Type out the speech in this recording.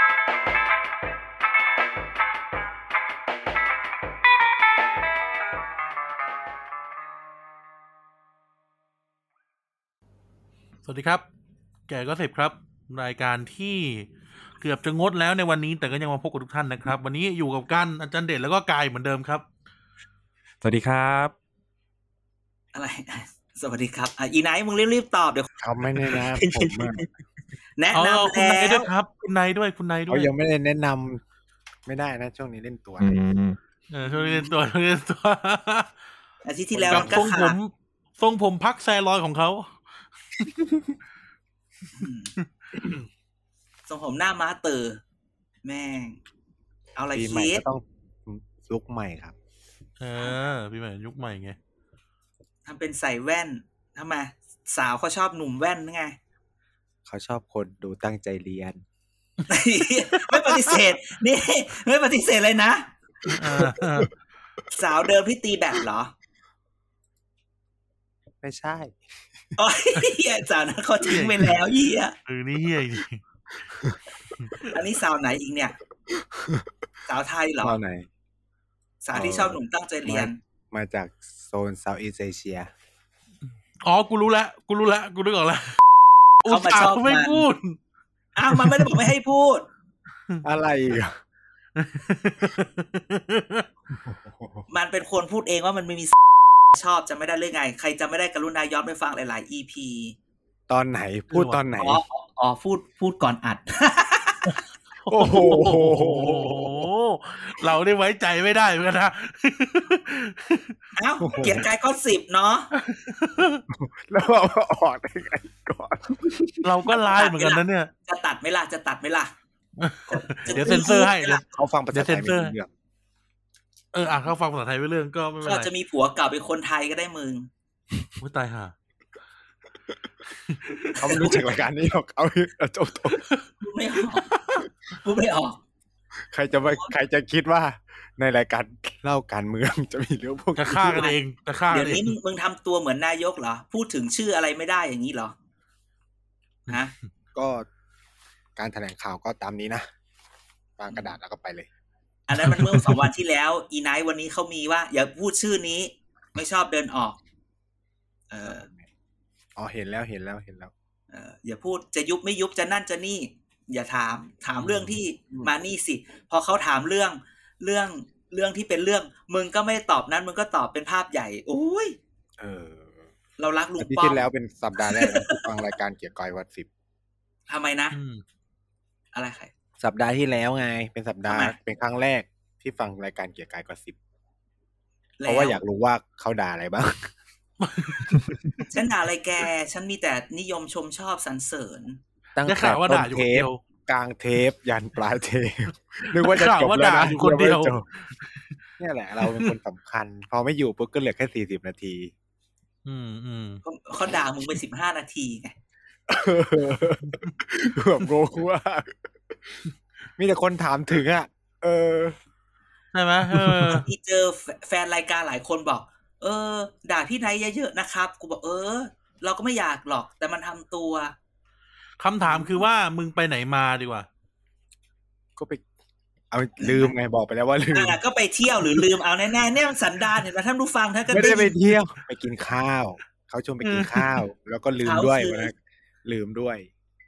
สวัสดีครับ แก่ก็สิบครับ รายการที่เกือบจะงดแล้วในวันนี้แต่ก็ยังมาพบกับทุกท่านนะครับ วันนี้อยู่กับกันอาจารย์เดชแล้วก็กายเหมือนเดิมครับ สวัสดีครับ อะไร สวัสดีครับอ่ะอีไนท์มึงรีบๆตอบเดี๋ยว เขา ไม่แนะนำผมอะ แนะ เอา นำแล เอาคุณนา ้ ยด้ว วย ครับ คุณนายด้วยคุณนายด้ว เขา ย ยังไม่ได้แนะนำไม่ได้นะ ช่วงนี้เล่นตัว อืม เออช่วยเรียนตัวช่วยเรียนตัว อาทิตย์ที่แล้ว กับ มันก็ ทรงผ ขาด มทรงผมพักแซลอยของเขา อืมทรงผมหน้าม้าเตอร์แม่ง เอาอะไร ปีใหม่ คิด ก็ต้องลุกใหม่ครับ เออพี่ใหม่ยุคใหม่ไง ทำเป็นใส่แว่นทำไมสาวเขาชอบหนุ่มแว่นนี่ไง เขาชอบคนดูตั้งใจเรียน ไม่ปฏิเสธ นี่ ไม่ปฏิเสธเลยนะ เออเออ สาวเดิมที่ตีแบตเหรอ ไม่ใช่ โอ้ยเหี้ยสาวนั้นเขาทิ้งไปแล้วเหี้ย คือนี่เฮียจริง อันนี้สาวไหนอีกเนี่ย สาวไทยเหรอ ตอนไหน สาวที่ชอบหนุ่มตั้งใจเรียน มาจากโซนเซาท์อีสเอเชีย อ๋อกูรู้แล้วกูรู้แล้วกูนึกออกแล้วอุต เขามา ส่า ชอบ ห์ไม่ มัน พูด อ้าวมันไม่ได้บอกไม่ให้พูด อะไรอีกอะ มันเป็นคนพูดเองว่ามันไม่มี ชอบจะไม่ได้เรื่องไง ใครจะไม่ได้กรุณาย้อนไปฟังหลาย ๆ EP ตอนไหนพูดตอนไหน อ๋ออ๋อพูดพูดก่อนอัด โอ้โห เราได้ไว้ใจไม่ได้เหมือนกันนะ เอ้าเกียรติกายก็สิบเนาะ แล้วเราออกได้ไงก่อน เราก็ไลน์เหมือนกันนะเนี่ย จะตัดไหมล่ะจะตัดไหมล่ะ เดี๋ยวเซ็นเซอร์ให้เดี๋ยว เขาฟังภาษาไทย เดี๋ยวเซ็นเซไม่อร์ รู้เรื่อง เอออ่ะเขาฟังภาษาไทยไปเรื่องก็ไม่เป็น ก็ ไร จะมีผัวเก่าเป็นคนไทยก็ได้มึง อุ๊ยตายห่า เขาไม่รู้จักรายการนี้หรอกเอาเอาจบตรง พูดไม่ ออกพูดไม่ออก ใครจะไปใครจะคิดว่า ในรายการเล่าการเมืองจะมีเรื่องพวก จะ นี้ ฆ่ากันเองจะฆ่า เดี๋ กั ยวน เอ นี้ ง มึงมึงทำตัวเหมือนนายกเหรอ พูดถึงชื่ออะไรไม่ได้อย่างนี้เหรอฮะ ก็ การแถลงข่าวก็ตามนี้นะวางกระดาษแล้วก็ไปเลย อันนั้นมันเมื่อสองวันที่แล้ว อีไนท์วันนี้เขามีว่า อย่าพูดชื่อนี้ ไม่ชอบเดินออก เออ อ๋อเห็นแล้วเห็นแล้วเห็นแล้ว เอ่ออย่าพูดจะยุบไม่ยุบจะนั่นจะนี่ อย่าถามถามเรื่องที่ อืม มานี่สิ พอเขาถามเรื่องเรื่องเรื่องที่เป็นเรื่อง มึงก็ไม่ได้ตอบนั้น มึงก็ตอบเป็นภาพใหญ่โอ้ย เออ เรารักลุง อาทิตย์ ป้อ ที่ ม แล้วเป็นสัปดาห์แรกนะ ที่ฟังรายการเกียร์กอยวัดสิบ ทำไมนะ อืม อะไรใคร สัปดาห์ที่แล้วไง เป็นสัปดาทำห์ไม เป็นครั้งแรกที่ฟังรายการเกียร์กอยวัดสิบเพ แล้ ราะว่าอยากรู้ว่าเขาด่าอะไรบ้าง ฉันด่าอะไรแก ฉันมีแต่นิยมชมชอบสรรเสริญ ตั้ง ได้ แต่ ข่าวว่า ต้ ด่าน อยู่ เท คน ป เดียว กลางเทปยันปลายเทป นึกว่าจะ ได้ข่าว จบ ว่า แล้ว ด่า นะ อยู่คนเดียว งไม่จบ เนี่ยแหละ เราเป็นคนสำคัญ พอไม่อยู่ปุ๊บก็เหลือแค่สี่สิบนาที อืมอืม เขาเขาด่ามึงไปสิบห้านาทีไง เกือบงงว่า มีแต่คนถามถึงอ่ะ เออ ใช่ไหมเออ ที่เจอแฟแฟนรายการหลายคนบอก เออ ด่าพี่ไนท์เยอะๆนะครับ กูบอกเออ เราก็ไม่อยากหรอก แต่มันทำตัว คำถามคือว่ามึงไปไหนมาดีกว่า ก็ไป เอาลืมไงบอกไปแล้วว่าลืม อ่ะก็ไปเที่ยวหรือลืมเอาแน่ๆเนี่ยมันสันดานเห็นไหมท่านผู้ฟังท่านก็ ไม่ได้ไป ยิน เที่ยวไปกินข้าว เขาชวนไปกินข้าว แล้วก็ลืมด้วย เขาคือ วันนั้นลืมด้วย